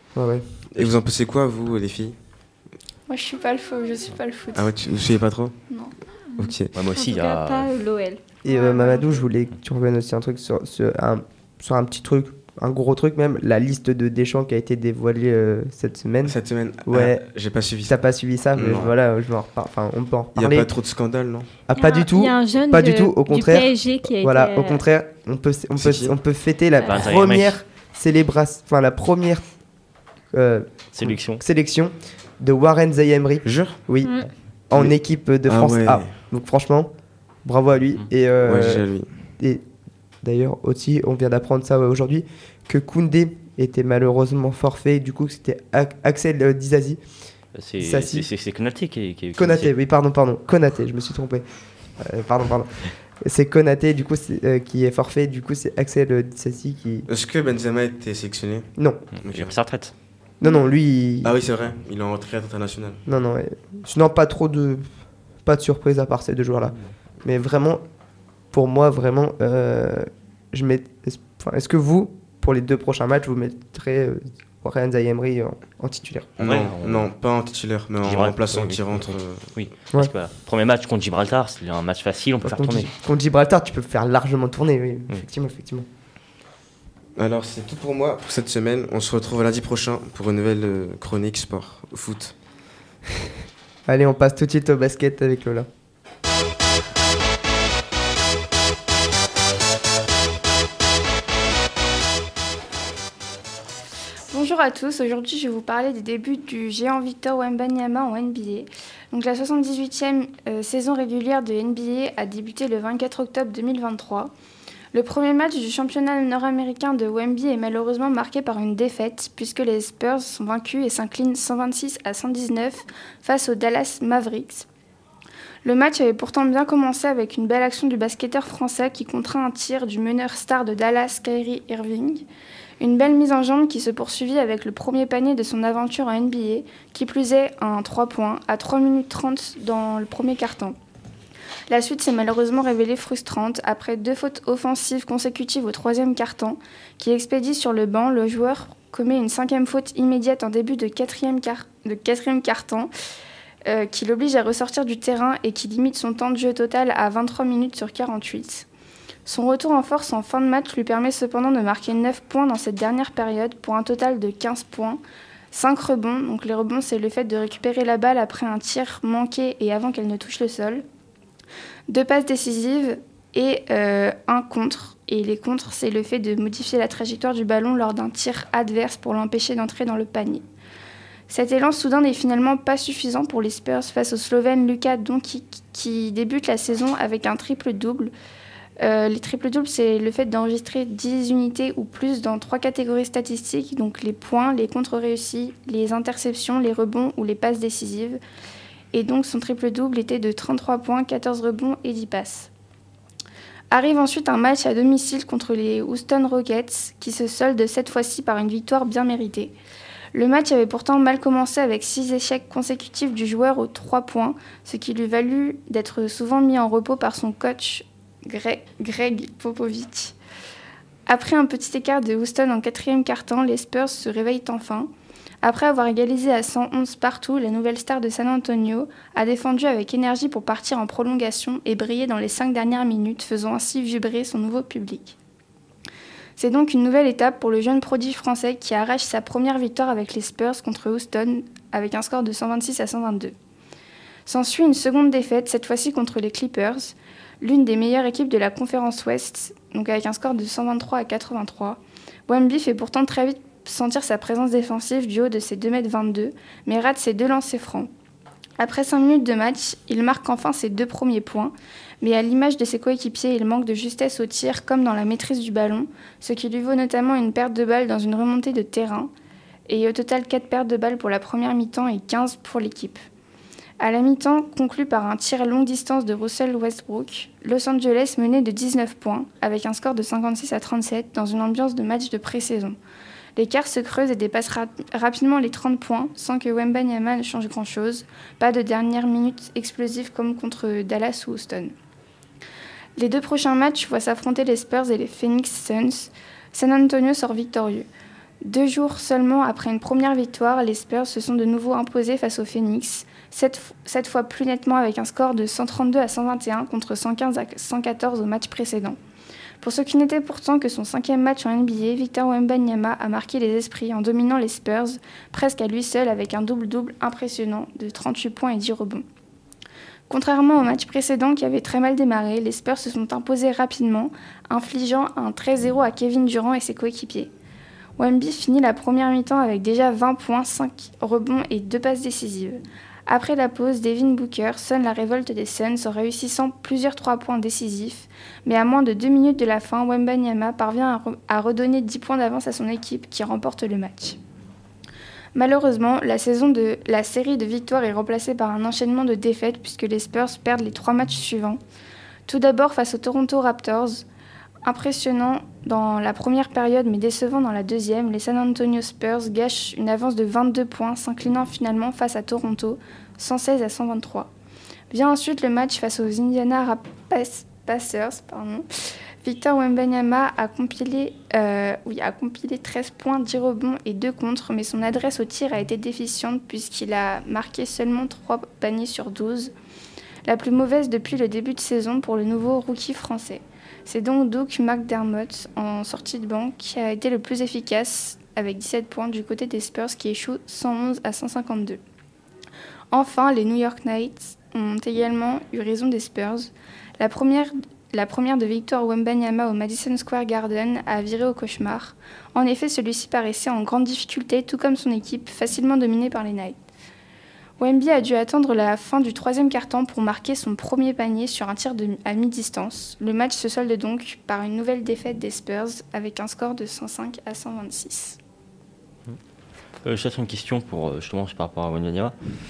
Mm. Ouais, ouais. Et vous en pensez quoi, vous, les filles Moi, je suis pas le faux, je suis pas le foot. Ah ouais, tu, vous suivez pas trop Non. Ok. Ouais, moi aussi, il y En tout cas, a. pas euh, l'OL. Et euh, Mamadou, je voulais que tu reviennes aussi un truc sur, sur un, sur un petit truc, un gros truc même, la liste de Deschamps qui a été dévoilée euh, cette semaine. Cette semaine, Ouais. ah, j'ai pas suivi Si ça. t'as pas suivi ça, mais Non. voilà, je vais en repar- enfin, on peut en Il y a reparler. pas trop de scandale, non Ah, Il y a pas un- du tout. Il y a un jeune pas de- du tout, au contraire. PSG qui a Voilà, été, au euh, contraire, on peut, on peut, C'est qui on peut fêter la Bah, Zaire première célébration, enfin la première euh, Sélection. sélection de Warren Zayemri, Jure oui, Mm. en Mais- équipe de Ah France ouais. A. Donc franchement, bravo à lui. Mm. Et, euh, Ouais, j'ai à lui. et d'ailleurs aussi, on vient d'apprendre ça euh, aujourd'hui, que Koundé était malheureusement forfait, du coup c'était Ac- Axel euh, Dizazi, C'est Ça, c'est- si. c'est- c'est Konaté qui est. qui est- Konaté, oui, pardon, pardon. Konaté, je me suis trompé. Euh, pardon, pardon. C'est Konaté, du coup, c'est, euh, qui est forfait. Du coup, c'est Axel euh, Dissassi qui. Est-ce que Benzema était sélectionné Non, Il a pris sa retraite. non, non, lui. il- Ah oui, c'est vrai. Il est en retraite internationale. Non, non. ouais. Sinon, pas trop de. Pas de surprise à part ces deux joueurs-là. Mais vraiment, pour moi, vraiment, euh, je mets. est-ce- enfin, Est-ce que vous, pour les deux prochains matchs, vous mettrez euh, Warren Zayemri en, en titulaire En Non, vrai, on- non, pas en titulaire, mais en Gibraltar, remplaçant oui, Ah qui oui. rentre. euh, Oui. Ouais. Parce que, voilà, premier match contre Gibraltar, c'est un match facile, on peut faire contre, tourner. Mm. contre Gibraltar, tu peux faire largement tourner, oui, effectivement, effectivement. Alors c'est tout pour moi pour cette semaine. On se retrouve lundi prochain pour une nouvelle euh, chronique sport au foot. Allez, on passe tout de suite au basket avec Lola. Bonjour à tous, aujourd'hui je vais vous parler des débuts du géant Victor Wembanyama en NBA. Donc la 78e euh, saison régulière de NBA a débuté le 24 octobre 2023. Le premier match du championnat nord-américain de Wemby est malheureusement marqué par une défaite puisque les Spurs sont vaincus et s'inclinent 126 à 119 face aux Dallas Mavericks. Le match avait pourtant bien commencé avec une belle action du basketteur français qui contraint un tir du meneur star de Dallas, Kyrie Irving. Une belle mise en jambe qui se poursuivit avec le premier panier de son aventure en NBA, qui plus est un 3 points à 3 minutes 30 dans le premier carton. La suite s'est malheureusement révélée frustrante après deux fautes offensives consécutives au troisième carton, qui expédie sur le banc le joueur commet une cinquième faute immédiate en début de quatrième, car- de quatrième carton, euh, qui l'oblige à ressortir du terrain et qui limite son temps de jeu total à 23 minutes sur 48. Son retour en force en fin de match lui permet cependant de marquer 9 points dans cette dernière période pour un total de 15 points. 5 rebonds, donc les rebonds c'est le fait de récupérer la balle après un tir manqué et avant qu'elle ne touche le sol. Deux passes décisives et euh, un contre. Et les contres c'est le fait de modifier la trajectoire du ballon lors d'un tir adverse pour l'empêcher d'entrer dans le panier. Cet élan soudain n'est finalement pas suffisant pour les Spurs face au Slovène Luka Doncic qui débute la saison avec un triple-double euh, les triples doubles, c'est le fait d'enregistrer 10 unités ou plus dans trois catégories statistiques, donc les points, les contres réussis, les interceptions, les rebonds ou les passes décisives. Et donc son triple double était de 33 points, 14 rebonds et 10 passes. Arrive ensuite un match à domicile contre les Houston Rockets, qui se solde cette fois-ci par une victoire bien méritée. Le match avait pourtant mal commencé avec six échecs consécutifs du joueur aux trois points, ce qui lui valut d'être souvent mis en repos par son coach Greg, Greg Popovich. Après un petit écart de Houston en quatrième quart-temps, les Spurs se réveillent enfin. Après avoir égalisé à 111 partout, la nouvelle star de San Antonio a défendu avec énergie pour partir en prolongation et briller dans les cinq dernières minutes, faisant ainsi vibrer son nouveau public. C'est donc une nouvelle étape pour le jeune prodige français qui arrache sa première victoire avec les Spurs contre Houston avec un score de 126 à 122. S'ensuit une seconde défaite, cette fois-ci contre les Clippers, l'une des meilleures équipes de la conférence Ouest, donc avec un score de 123 à 83. Wemby fait pourtant très vite sentir sa présence défensive du haut de ses 2m22, mais rate ses deux lancers francs. Après 5 minutes de match, il marque enfin ses deux premiers points, mais à l'image de ses coéquipiers, il manque de justesse au tir comme dans la maîtrise du ballon, ce qui lui vaut notamment une perte de balle dans une remontée de terrain, et au total 4 pertes de balles pour la première mi-temps et 15 pour l'équipe. À la mi-temps, conclue par un tir à longue distance de Russell Westbrook, Los Angeles menait de 19 points, avec un score de 56 à 37, dans une ambiance de match de pré-saison. L'écart se creuse et dépasse rap- rapidement les 30 points, sans que Wembanyama ne change grand-chose. Pas de dernière minute explosive comme contre Dallas ou Houston. Les deux prochains matchs voient s'affronter les Spurs et les Phoenix Suns. San Antonio sort victorieux. Deux jours seulement après une première victoire, les Spurs se sont de nouveau imposés face aux Phoenix, cette, f- cette fois plus nettement avec un score de 132 à 121 contre 115 à 114 au match précédent. Pour ce qui n'était pourtant que son cinquième match en NBA, Victor Wembanyama a marqué les esprits en dominant les Spurs presque à lui seul avec un double-double impressionnant de 38 points et 10 rebonds. Contrairement au match précédent qui avait très mal démarré, les Spurs se sont imposés rapidement, infligeant un 13-0 à Kevin Durant et ses coéquipiers. Wemby finit la première mi-temps avec déjà 20 points, 5 rebonds et 2 passes décisives. Après la pause, Devin Booker sonne la révolte des Suns en réussissant plusieurs 3 points décisifs, mais à moins de 2 minutes de la fin, Wembanyama parvient à, re- à redonner 10 points d'avance à son équipe qui remporte le match. Malheureusement, la, saison de, la série de victoires est remplacée par un enchaînement de défaites puisque les Spurs perdent les trois matchs suivants. Tout d'abord face aux Toronto Raptors, impressionnant dans la première période mais décevant dans la deuxième, les San Antonio Spurs gâchent une avance de 22 points, s'inclinant finalement face à Toronto, 116 à 123. Vient ensuite le match face aux Indiana Rap- Pass- Pacers, pardon. Victor Wembanyama a compilé, euh, oui, a compilé 13 points, 10 rebonds et 2 contres, mais son adresse au tir a été déficiente puisqu'il a marqué seulement 3 paniers sur 12, la plus mauvaise depuis le début de saison pour le nouveau rookie français. C'est donc Doug McDermott en sortie de banc qui a été le plus efficace avec 17 points du côté des Spurs qui échouent 111 à 152. Enfin, les New York Knights ont également eu raison des Spurs. La première, la première de Victor Wembanyama au Madison Square Garden a viré au cauchemar. En effet, celui-ci paraissait en grande difficulté, tout comme son équipe, facilement dominée par les Knights. Wemby a dû attendre la fin du troisième quart-temps pour marquer son premier panier sur un tir de- à mi-distance. Le match se solde donc par une nouvelle défaite des Spurs avec un score de 105 à 126. Euh, je cherche une question pour euh, justement par rapport à Wembanyama.